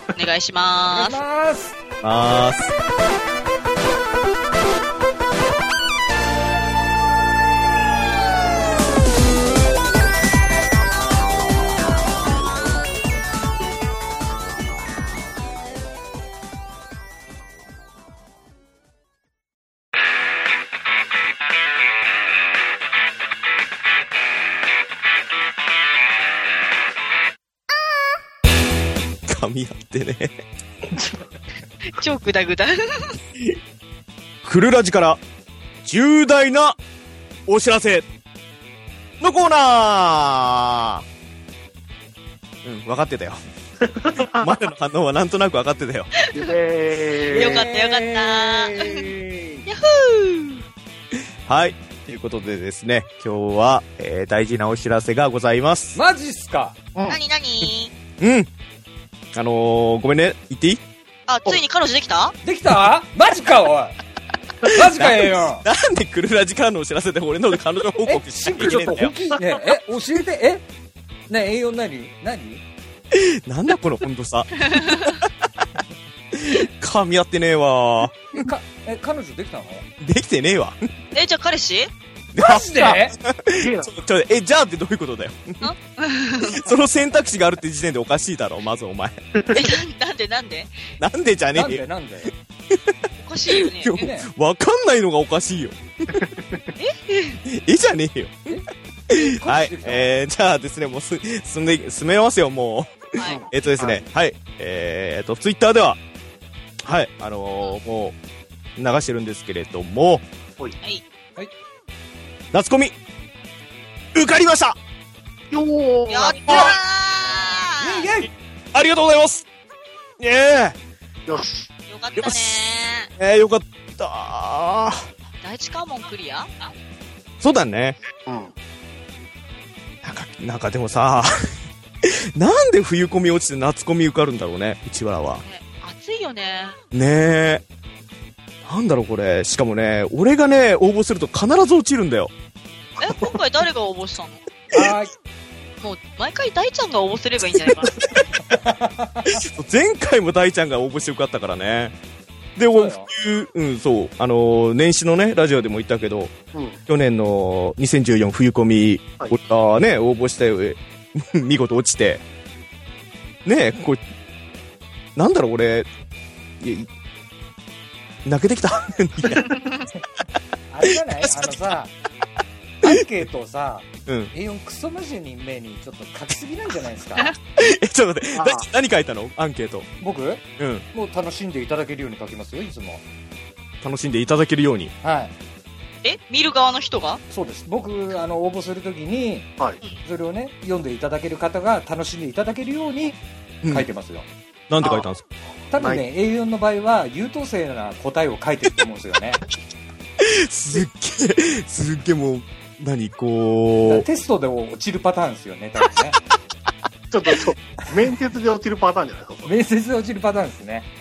お願いしお願まいーしす。 ます。あーす。噛み合ってね。超グダグダ。クルラジから重大なお知らせのコーナーうん、分かって たよ。まだの反応はなんとなく分かってたよ。ゆべよかったよかったえーヤッホーはい。ということでですね、今日は、えー大事なお知らせがございます。マジっすかなになにうん。あのー、ごめんね、言っていいあ、ついに彼女できたできたマジか、おい。マジ かよ。なんでクルラジからのお知らせで俺の彼女報告しなきゃいけねえんだよ。ねえ、教えて、えねえ、A4 何何なんだこの温度差。 噛み合ってねえわ。え、か、え、彼女できたのできてねえわ。え、じゃあ彼氏マジです げえなちょ、ちょ、え、じゃあってどういうことだよん。 その選択肢があるって時点でおかしいだろ、まずお前。え、ななんでなんでなんでじゃねなんえでよ。なんでおかしいよね。今日ね、わかんないのがおかしいよ。 えじゃねえよ。はい、えー、じゃあですね、もうす、進んで、進めますよ、もう。はい。えっとですね、はい、えー、っと、ツイッターでは、はい、あのー、もう、流してるんですけれども、はい。夏コミ、受かりましたよーやっイたーェイイェイありがとうございますねえよし。よかったねよしえー、よかったー。第一関門クリアあそうだね。うん。なんか、なんかでもさ、 なんで冬コミ落ちて夏コミ受かるんだろうね、うちわらは。ね暑いよね。ねえ。なんだろうこれ。しかもね、俺がね、応募すると必ず落ちるんだよ。え、今回誰が応募したのはーいもう、毎回大ちゃんが応 募すればいいんじゃないかな。前回も大ちゃんが応募して受かったからね。で、そうおよ冬、うん、そう、あのー年始のね、ラジオでも言ったけど、うん。去年の2014冬コミ、はい俺がね、応募したよ、え 見事落ちて、ねえ、これ、なんだろう、俺、いい泣けてきた。 いやあれじゃないあのさ、アンケートをさ、うん。 A4 クソ無人に目にちょっと書きすぎなんじゃないですかえ、ちょっと待って、あ何何書いたのアンケート。僕うん。もう楽しんでいただけるように書きますよ、いつも。楽しんでいただけるように。はい。え見る側の人がそうです。僕、あの、応募するときに、はい。それをね、読んでいただける方が楽しんでいただけるようにうん書いてますよ。なんて書いたんですか多分ね、A4 の場合は、優等生な答えを書いてると思うんですよね。すっげえ、すっげえもう、何、だからこテストで落ちるパターンですよね、多 分ね。ちょっと、そう。面接で落ちるパターンじゃないですか、それ面接で落ちるパターンですね。